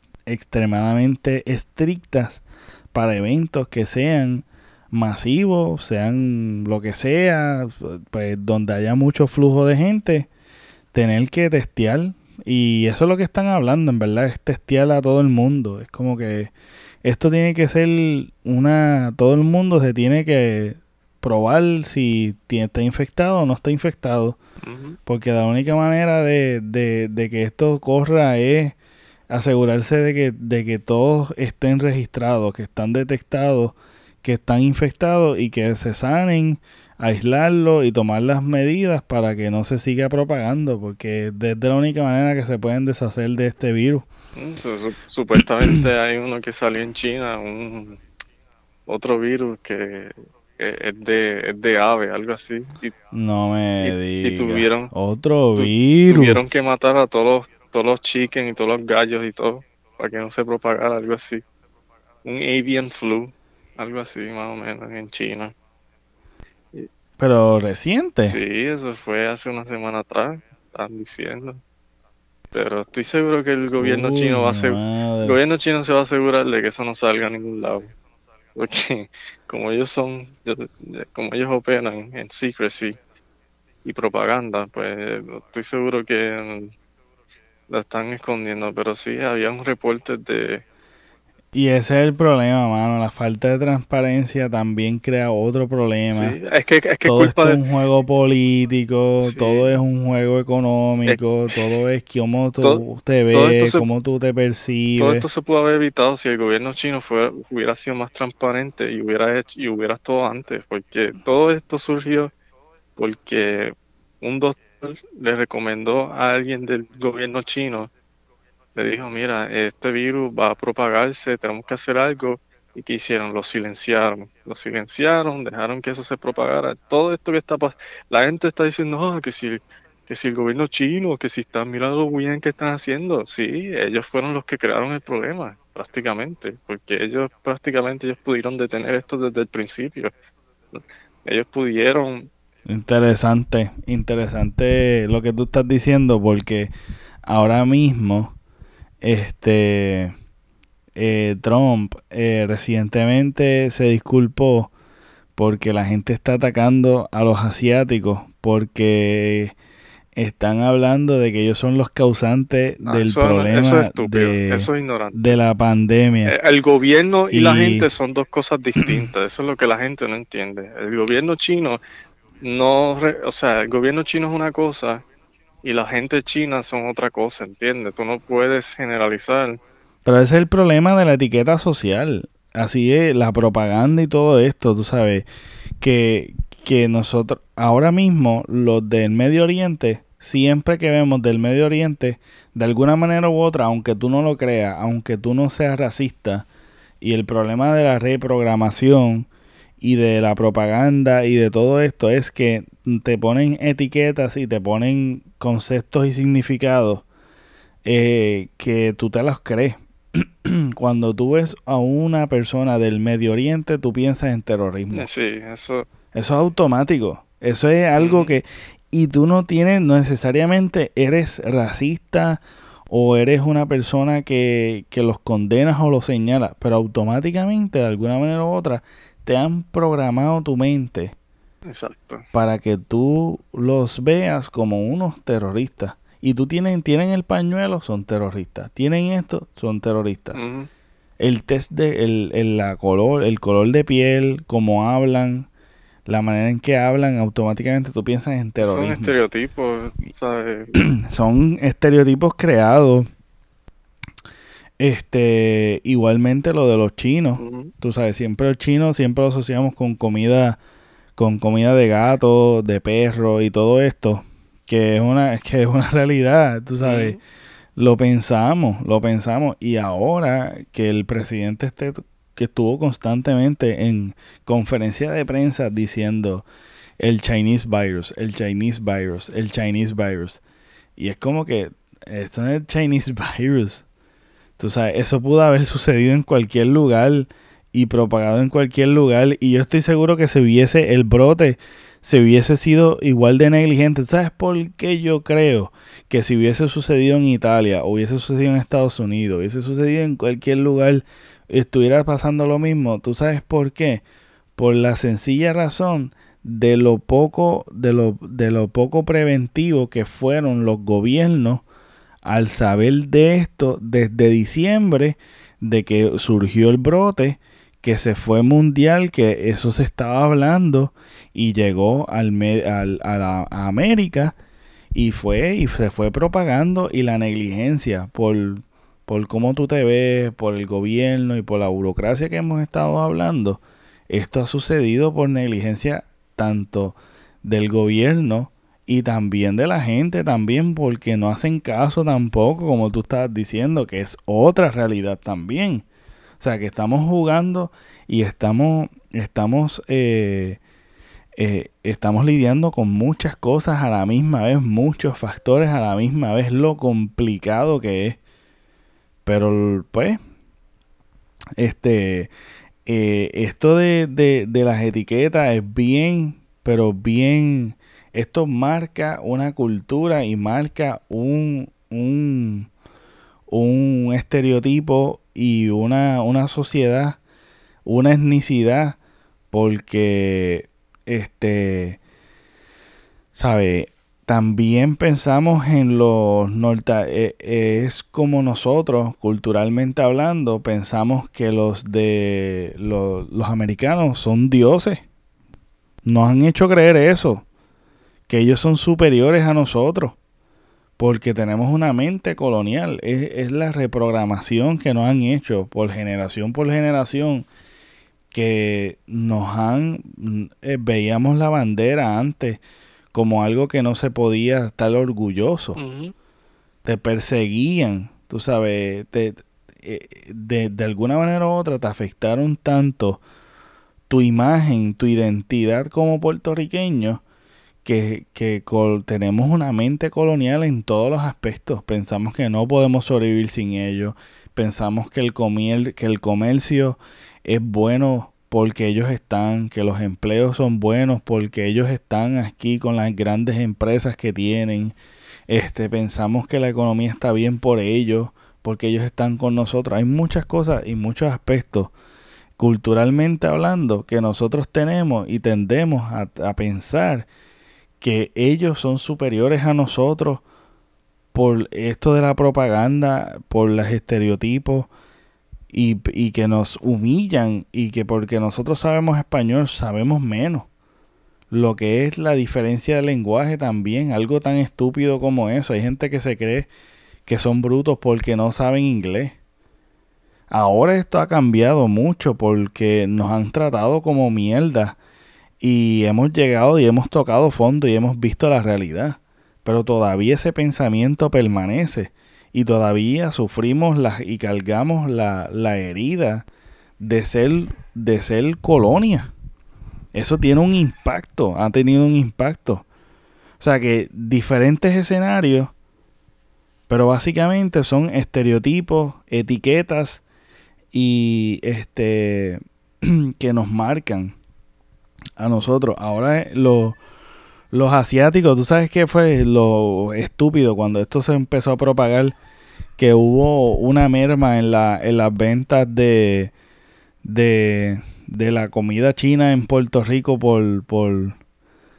extremadamente estrictas para eventos que sean masivos, sean lo que sea, pues donde haya mucho flujo de gente tener que testear. Y eso es lo que están hablando, en verdad, es testear a todo el mundo. Es como que esto tiene que ser una... Todo el mundo se tiene que probar si está infectado o no está infectado. Porque la única manera de, de, de, que esto corra es asegurarse de que, de que todos estén registrados, que están detectados, que están infectados y que se sanen aislarlo y tomar las medidas para que no se siga propagando, porque es la única manera que se pueden deshacer de este virus. Supuestamente hay uno que salió en China, un otro virus que es de, de ave, algo así. Y, no me digas. tuvieron otro virus. Tuvieron que matar a todos los, todos los chickens y todos los gallos y todo para que no se propagara algo así. Un avian flu, algo así más o menos en China. Pero reciente. Sí, eso fue hace una semana atrás, están diciendo. Pero estoy seguro que el gobierno chino va a el gobierno chino se va a asegurar de que eso no salga a ningún lado. Porque como ellos son, como ellos operan en secrecy y propaganda, pues estoy seguro que lo están escondiendo. Pero sí, había un reporte de y ese es el problema, mano. La falta de transparencia también crea otro problema. es que, es que todo esto es un juego político, todo es un juego económico, todo es cómo tú te ves, cómo tú te percibes. Todo esto se pudo haber evitado si el gobierno chino fue, hubiera sido más transparente y hubiera hecho y hubiera todo antes, porque todo esto surgió porque un doctor le recomendó a alguien del gobierno chino le dijo, mira, este virus va a propagarse, tenemos que hacer algo. ¿Y qué hicieron? Lo silenciaron. Lo silenciaron, dejaron que eso se propagara. Todo esto que está pasando, la gente está diciendo, oh, que si, que si el gobierno chino, que si están mirando bien qué están haciendo. Sí, ellos fueron los que crearon el problema, prácticamente, porque ellos prácticamente ellos pudieron detener esto desde el principio. Ellos pudieron... Interesante, interesante lo que tú estás diciendo, porque ahora mismo este eh, Trump eh, recientemente se disculpó porque la gente está atacando a los asiáticos porque están hablando de que ellos son los causantes ah, del problema de, la pandemia. Eh, el gobierno y, la gente son dos cosas distintas, eso es lo que la gente no entiende. El gobierno chino no, o sea, el gobierno chino es una cosa y la gente china son otra cosa, ¿entiendes? Tú no puedes generalizar. Pero ese es el problema de la etiqueta social. Así es, la propaganda y todo esto, tú sabes, que, que nosotros, ahora mismo, los del Medio Oriente, siempre que vemos del Medio Oriente, de alguna manera u otra, aunque tú no lo creas, aunque tú no seas racista, y el problema de la reprogramación y de la propaganda y de todo esto es que te ponen etiquetas y te ponen conceptos y significados eh, que tú te los crees. Cuando tú ves a una persona del Medio Oriente, tú piensas en terrorismo. Sí, eso. Eso es automático. Eso es algo que. Y tú no tienes, no necesariamente eres racista o eres una persona que, que los condenas o los señalas, pero automáticamente, de alguna manera u otra, te han programado tu mente Exacto. para que tú los veas como unos terroristas. Y tú tienen, tienen el pañuelo, son terroristas. Tienen esto, son terroristas. El test de el, el- la color, el color de piel, cómo hablan, la manera en que hablan, automáticamente tú piensas en Son terrorismo. estereotipos, ¿sabes? Son estereotipos creados. Este, igualmente lo de los chinos. Ujú. Tú sabes, siempre el chino siempre lo asociamos con comida, con comida de gato, de perro y todo esto, que es una, que es una realidad, tú sabes. Lo pensamos, lo pensamos. Y ahora que el presidente esté, que estuvo constantemente en conferencia de prensa diciendo el Chinese virus, el Chinese virus, el Chinese virus. Y es como que esto no es el Chinese virus. Tú sabes, eso pudo haber sucedido en cualquier lugar y propagado en cualquier lugar. Y yo estoy seguro que si hubiese el brote, se hubiese sido igual de negligente. ¿Sabes por qué yo creo que si hubiese sucedido en Italia, hubiese sucedido en Estados Unidos, hubiese sucedido en cualquier lugar, estuviera pasando lo mismo? ¿Tú sabes por qué? Por la sencilla razón de lo poco, de lo, de lo poco preventivo que fueron los gobiernos al saber de esto desde diciembre de que surgió el brote, que se fue mundial, que eso se estaba hablando y llegó al, a, la, a América y fue y se fue propagando y la negligencia por, por cómo tú te ves, por el gobierno y por la burocracia que hemos estado hablando, esto ha sucedido por negligencia tanto del gobierno y también de la gente también porque no hacen caso tampoco como tú estabas diciendo que es otra realidad también. O sea que estamos jugando y estamos estamos eh, eh, estamos lidiando con muchas cosas a la misma vez muchos factores a la misma vez lo complicado que es. Pero pues este eh, esto de, de, de las etiquetas es bien pero bien esto marca una cultura y marca un, un, un estereotipo y una, una sociedad, una etnicidad, porque este, sabe, también pensamos en los norte, eh, es como nosotros, culturalmente hablando, pensamos que los de los, los americanos son dioses. Nos han hecho creer eso que ellos son superiores a nosotros porque tenemos una mente colonial. Es, es, la reprogramación que nos han hecho por generación por generación que nos han eh, veíamos la bandera antes como algo que no se podía estar orgulloso. Uh -huh. Te perseguían, tú sabes, te, eh, de, de alguna manera u otra te afectaron tanto tu imagen, tu identidad como puertorriqueño, que, que tenemos una mente colonial en todos los aspectos. Pensamos que no podemos sobrevivir sin ellos. Pensamos que el, comer, que el comercio es bueno porque ellos están, que los empleos son buenos porque ellos están aquí con las grandes empresas que tienen. Este, pensamos que la economía está bien por ellos, porque ellos están con nosotros. Hay muchas cosas y muchos aspectos culturalmente hablando que nosotros tenemos y tendemos a pensar que ellos son superiores a nosotros por esto de la propaganda, por los estereotipos y, que nos humillan y que porque nosotros sabemos español sabemos menos. Lo que es la diferencia de lenguaje también, algo tan estúpido como eso. Hay gente que se cree que son brutos porque no saben inglés. Ahora esto ha cambiado mucho porque nos han tratado como mierda y hemos llegado y hemos tocado fondo y hemos visto la realidad. Pero todavía ese pensamiento permanece y todavía sufrimos y cargamos la, la herida de ser, de ser colonia. Eso tiene un impacto, ha tenido un impacto. O sea que diferentes escenarios, pero básicamente son estereotipos, etiquetas y este que nos marcan a nosotros. Ahora lo, los asiáticos, tú sabes qué fue lo estúpido cuando esto se empezó a propagar, que hubo una merma en, la, en las ventas de, de, de la comida china en Puerto Rico por, por,